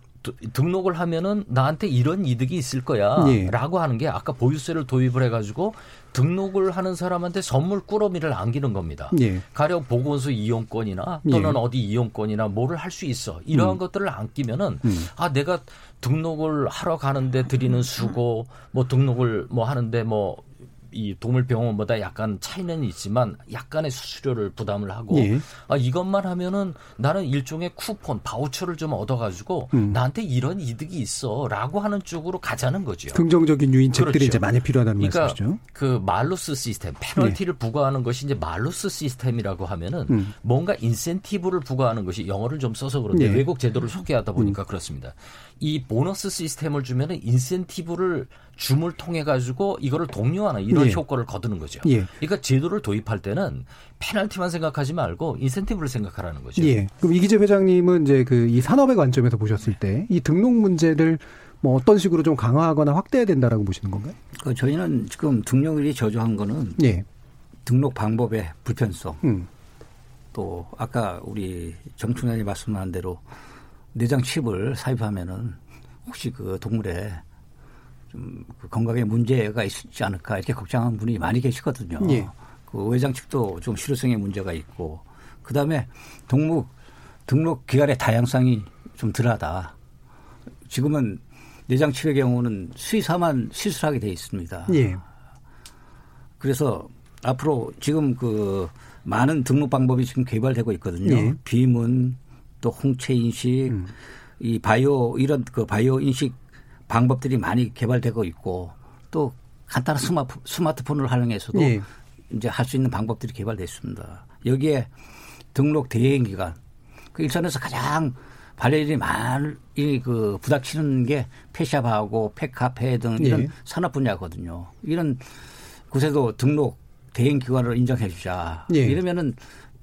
등록을 하면은 나한테 이런 이득이 있을 거야. 예. 라고 하는 게 아까 보유세를 도입을 해가지고 등록을 하는 사람한테 선물 꾸러미를 안기는 겁니다. 예. 가령 보건소 이용권이나 또는 예. 어디 이용권이나 뭐를 할 수 있어. 이러한 음. 것들을 안 끼면은 음. 아 내가 등록을 하러 가는데 드리는 수고 뭐 등록을 뭐 하는데 뭐 이 동물병원보다 약간 차이는 있지만 약간의 수수료를 부담을 하고 예. 아 이것만 하면은 나는 일종의 쿠폰 바우처를 좀 얻어가지고 음. 나한테 이런 이득이 있어라고 하는 쪽으로 가자는 거죠. 긍정적인 유인책들이 그렇죠. 이제 많이 필요하다는 그러니까 말씀이시죠. 그 말루스 시스템 페널티를 부과하는 것이 이제 말루스 시스템이라고 하면은 음. 뭔가 인센티브를 부과하는 것이 영어를 좀 써서 그런데 예. 외국 제도를 소개하다 보니까 그렇습니다. 이 보너스 시스템을 주면은 인센티브를 줌을 통해 가지고 이거를 독려하는 이런 예. 효과를 거두는 거죠. 예. 그러니까 제도를 도입할 때는 페널티만 생각하지 말고 인센티브를 생각하라는 거죠. 예. 그럼 이기재 회장님은 이제 그 이 산업의 관점에서 보셨을 때 이 등록 문제를 뭐 어떤 식으로 좀 강화하거나 확대해야 된다라고 보시는 건가요? 그 저희는 지금 등록일이 저조한 거는 예. 등록 방법의 불편성 음. 또 아까 우리 정충현이 말씀한 대로 내장 칩을 삽입하면은 혹시 그 동물에 좀그 건강에 문제가 있지 않을까 이렇게 걱정하는 분이 많이 계시거든요. 예. 그 외장 칩도 좀 실효성에 문제가 있고 그 다음에 동물 등록 기간의 다양성이 좀 덜하다. 지금은 내장 칩의 경우는 수의사만 시술하게 돼 있습니다. 예. 그래서 앞으로 지금 그 많은 등록 방법이 지금 개발되고 있거든요. 예. 비문 또 홍채 인식 음. 이 바이오 이런 그 바이오 인식 방법들이 많이 개발되고 있고 또 간단한 스마트, 스마트폰을 활용해서도 예. 이제 할 수 있는 방법들이 개발됐습니다. 여기에 등록 대행 기간 그 일선에서 가장 반려인이 많이 그 부닥치는 게 펫샵하고 펫카페 등 이런 예. 산업 분야거든요. 이런 곳에도 등록 대행 기관으로 인정해 주자. 예. 이러면은